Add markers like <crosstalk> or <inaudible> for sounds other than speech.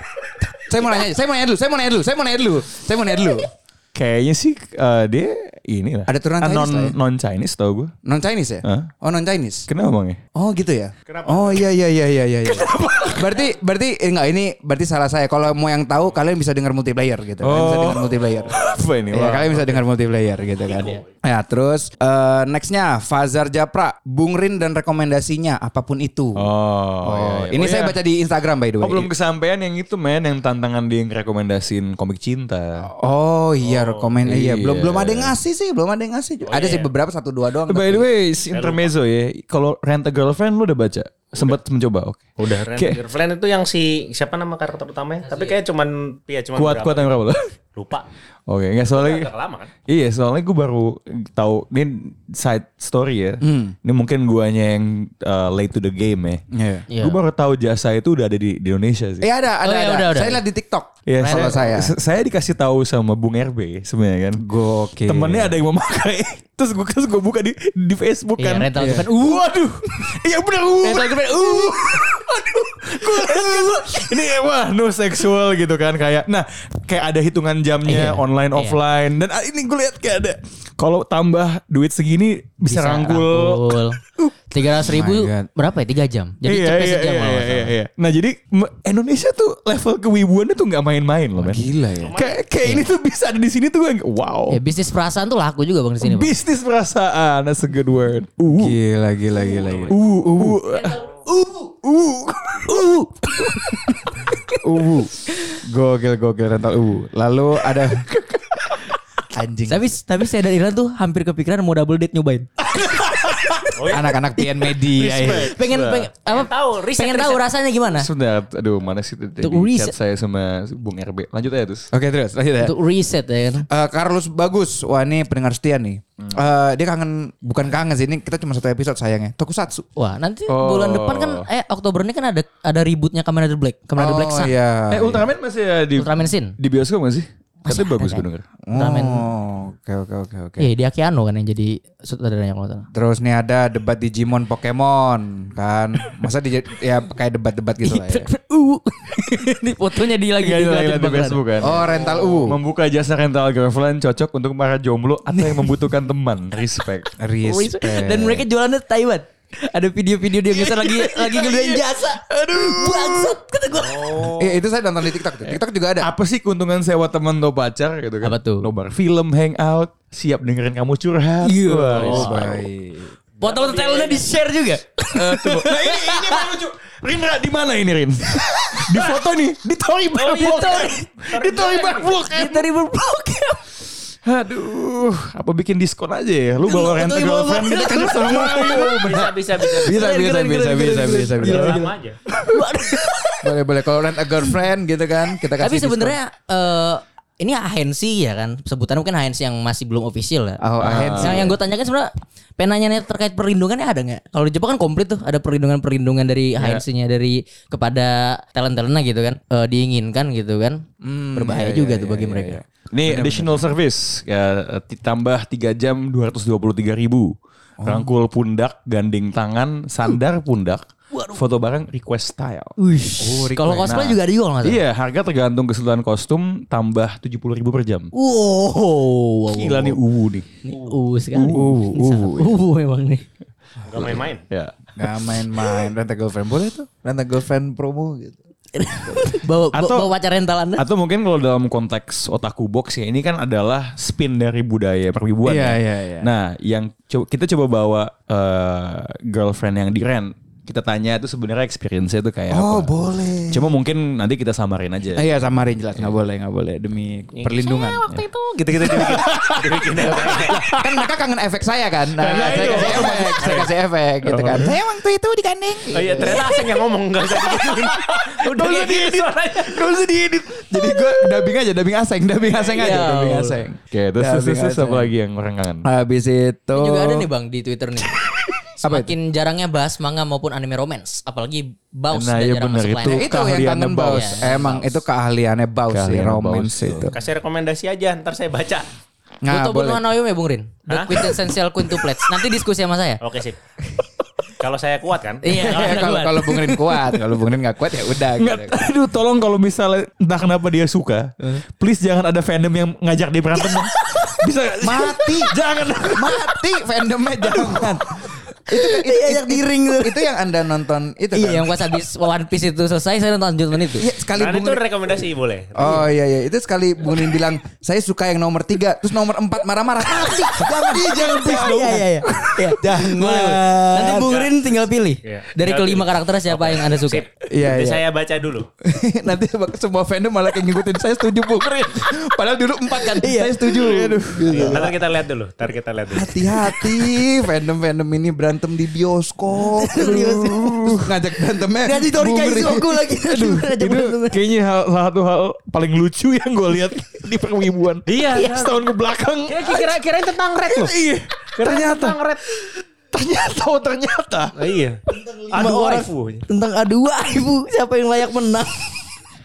saya mau nanya, aja. saya mau nanya dulu, saya mau nanya dulu, saya mau nanya dulu, saya mau nanya dulu. Kayaknya sih eh, dia ini lah. Ada turunan Ah, Chinese non, lah ya. non Chinese tau gue. Non Chinese ya? Hah? Oh non Chinese. Kenapa bang ya? Oh gitu ya. Kenapa? Oh iya iya iya iya iya. iya. berarti berarti eh, enggak ini berarti salah saya. Kalau mau yang tahu kalian bisa dengar multiplayer gitu. Kalian bisa Oh. dengar multiplayer. Apa ini? Iya. Ya, Wah. kalian bisa dengar multiplayer gitu kan. Ya, terus eh, nextnya Fazar Japra, Bung Rin dan rekomendasinya apapun itu. Oh, iya, iya. Ini Oh, saya iya. baca di Instagram by the way. Oh, belum kesampaian yang itu men yang tantangan dia rekomendasiin komik cinta. Oh iya rekomend iya. iya. Oh, belum belum ada yang ngasih sih, belum ada yang ngasih. ada sih beberapa satu dua doang. By the way, si intermezzo ya. Kalau Rent a Girlfriend lu udah baca? Sempat mencoba, oke. Udah Kayak- Ranger Flan itu yang si siapa nama karakter utamanya? Tapi kayak cuman ya cuman Kuat-kuat berapa. yang berapa lu? <laughs> Lupa. Oke, nggak soalnya Agak lama kan? Iya, soalnya gue baru tahu ini side story ya. Hmm. Ini mungkin guanya yang uh, late to the game ya. Iya. Iya. Gue baru tahu jasa itu udah ada di, di Indonesia sih. Eh ada ada Oh, iya, ada. udah, udah. Saya lihat di TikTok. Iya, kalau saya. se- saya dikasih tahu sama Bung RB sebenarnya kan. Gokil. Temennya ada yang memakai. <laughs> Terus gue terus gue buka di di Facebook Iya, kan. rental Iya. girlfriend. Waduh. Iya bener. Uh. Rental girlfriend, uh. Aduh. Gue ini eh, wah no seksual gitu kan kayak. Nah, kayak ada hitungan jamnya Iya. online Iya. offline dan ah, ini gue lihat kayak ada kalau tambah duit segini bisa, rangkul. Tiga ratus ribu My God. berapa ya? Tiga jam. Jadi iya, cepet iya, sejam iya, kalau nggak iya, salah. iya. Nah jadi me- Indonesia tuh level kewibuannya tuh nggak main-main loh men. Gila ya. Kayak kayak ini Iya. tuh bisa ada di sini tuh gue wow. Ya bisnis perasaan tuh laku juga bang di sini. Bang. Bisnis perasaan, that's a good word. Uh, Gila gila gila gila. uh, uh, uh, uh, uh. Uwu. Gokil gokil rental uwu. Lalu ada <laughs> anjing. Tapi tapi saya dan Irfan tuh hampir kepikiran mau double date nyobain. Oh, iya. Anak-anak PN Media. ya. Pengen pengen apa? Pengen tahu, riset, pengen tahu riset. rasanya gimana? Sebentar, aduh mana sih tadi Untuk riset. chat saya sama Bung RB. Lanjut aja terus. Oke terus lanjut ya. Untuk reset ya kan. Eh, Carlos bagus, wah ini pendengar setia nih. Hmm. Eh, dia kangen, bukan kangen sih ini kita cuma satu episode sayangnya. Tokusatsu. Wah nanti Oh. bulan depan kan eh Oktober ini kan ada ada ributnya Kamen Rider Black, Kamen Rider Black Sun, iya. eh Ultraman masih ya di Ultraman Sin. di bioskop masih? Katanya bagus gue denger. Ultraman. Oh, oke oke oke oke. Iya di Akiano kan yang jadi sutradaranya kalau nggak salah. Terus nih ada debat Digimon Pokemon kan. Masa di ya kayak debat-debat gitu lah ya. Uh. <laughs> U. Ini fotonya di Iya, lagi di- lagi di Iya, di Facebook kan. Iya. Oh rental U. Membuka jasa rental girlfriend cocok untuk para jomblo atau yang membutuhkan teman. Respect. Respect. Dan mereka jualannya Taiwan. Ada video-video dia ngeser <laughs> lagi lagi ngeluarin jasa. Aduh. Bangsat kata gua. Eh, itu saya nonton di TikTok. tuh. TikTok juga ada. Apa sih keuntungan sewa teman atau pacar gitu kan? Apa tuh? Nobar film, hangout, siap dengerin kamu curhat. Iya. Wah, Oh, respect. Foto-foto Thailandnya di-share juga. Nah ini, ini yang lucu. Rindra di mana ini Rin? di foto nih, di <laughs> Tory Bar iya, Blok Tory. M. Di Tory Bar Blok M. Kita di Blok M. Aduh, apa bikin diskon aja ya? Lu bawa Foto rental <laughs> ibu-ibu. girlfriend kan kita kerja semua. Bisa, bisa, bisa. Iya, Bisa, Keren, bisa, keren, bisa, keren, bisa, keren, bisa, bisa. Sama aja. Boleh, boleh. Kalau rent a girlfriend gitu kan, kita kasih. Tapi diskon. sebenarnya eh ini ahensi ya kan sebutan mungkin ahensi yang masih belum official ya. Oh, ahensi. Yang, yang gue tanyakan sebenarnya penanya terkait perlindungannya ada nggak? Kalau di Jepang kan komplit tuh ada perlindungan perlindungan dari Iya. ahensinya dari kepada talent talentnya gitu kan Eh, diinginkan gitu kan Hmm, iya, berbahaya juga tuh bagi mereka. Nih additional service ya ditambah 3 jam 223 ribu. Rangkul pundak, gandeng tangan, sandar pundak, foto bareng request style. Uish. Kalau cosplay juga ada juga kalau nggak salah. Oh, Iya, harga tergantung keseluruhan kostum tambah 70 ribu per jam. Wow, wow, Uh. Gila nih uwu nih. Ini uh sekali. Uh, <laughs> Ini uh, sangat- uh, memang nih. Gak main-main. Ya. Nggak main-main rent a girlfriend boleh tuh. Rent a girlfriend promo gitu. bawa, Atau- bawa pacar rental anda. Atau mungkin kalau dalam konteks otaku box ya ini kan adalah spin dari budaya perwibuan. Iya, ya. iya, iya. Nah, yang co- kita coba bawa eh, girlfriend yang di rent, kita tanya itu sebenarnya experience-nya itu kayak Oh, apa. boleh. Cuma mungkin nanti kita samarin aja. Ah, iya samarin jelas nggak boleh nggak boleh Iya, demi perlindungan. Iya. Waktu itu gitu-gitu dibikin. <laughs> dibikin kan mereka kangen efek saya kan. Nah, saya kasih efek, saya kasih efek gitu kan. Saya waktu itu digandeng. Oh iya, ternyata asing yang ngomong enggak usah <laughs> digituin. Udah kayak gitu suaranya. Gak usah diedit. Jadi gue dubbing aja, dubbing aseng, dubbing aseng aja, Iya. dubbing aseng. Oke, terus Dubbing terus, terus, terus apa aseng. lagi yang orang kangen? Habis itu Ini juga ada nih bang di Twitter nih. Oh. Apa Semakin jarangnya bahas manga maupun anime romance, apalagi baus Nah, dan iya jarang bener, masuk itu. line. itu yang keahliannya kangen baus. Baus. Emang itu keahliannya baus sih, Keahliannya romance Baus. itu. Kasih rekomendasi aja, ntar saya baca. Nah, Butuh boleh. <laughs> penuhan Naoyum ya Bung Rin. The Hah? Oh, quintessential quintuplets. Nanti diskusi sama saya. Oke sip. Kalau saya kuat kan? Iya, kalau Ya, ada Kalau buat. kalau Bung Rin kuat, kalau Bung Rin nggak kuat ya udah. gitu. Nggak, aduh tolong kalau misalnya entah kenapa dia suka, please jangan ada fandom yang ngajak dia <laughs> berantem. Bisa <laughs> Mati. jangan. Mati fandomnya <laughs> jangan. Iya, itu, itu, Diajak di ring tuh. itu yang anda nonton itu gitu kan? Iya, yang pas habis One Piece itu selesai saya nonton lanjutan itu. Iya, sekali Karena Bung Nah, itu Rin- rekomendasi boleh. Oh iya iya itu sekali Bung Rin bilang saya suka yang nomor tiga terus nomor empat marah-marah mati jangan di jangan please dong. Iya, iya, iya. Iya. Jangan. Boleh, boleh. Nanti Bung Rin tinggal pilih. Iya. Dari Tinggal kelima pilih. karakter siapa yang Anda suka. Sip. Iya, Nanti iya. saya baca dulu. <laughs> Nanti semua fandom malah kayak ngikutin saya setuju Bung Rin. Padahal dulu empat kan. Saya setuju. Gitu. Ntar kita lihat dulu. Ntar kita lihat dulu. Hati-hati fandom-fandom ini berantem di bioskop. Aduh. Terus ngajak berantemnya. Nanti Tori Bung Rin. Kaizoku lagi. Aduh, ngajak berantem. Kayaknya hal, salah satu hal paling lucu yang gue lihat di perwibuan. Iya. Setahun ke belakang. Kira-kira kirain tentang red loh. Iya. Ternyata tentang red. Ternyata oh ternyata. Oh, iya. Aduh orang. waifu. Tentang adu waifu siapa yang layak menang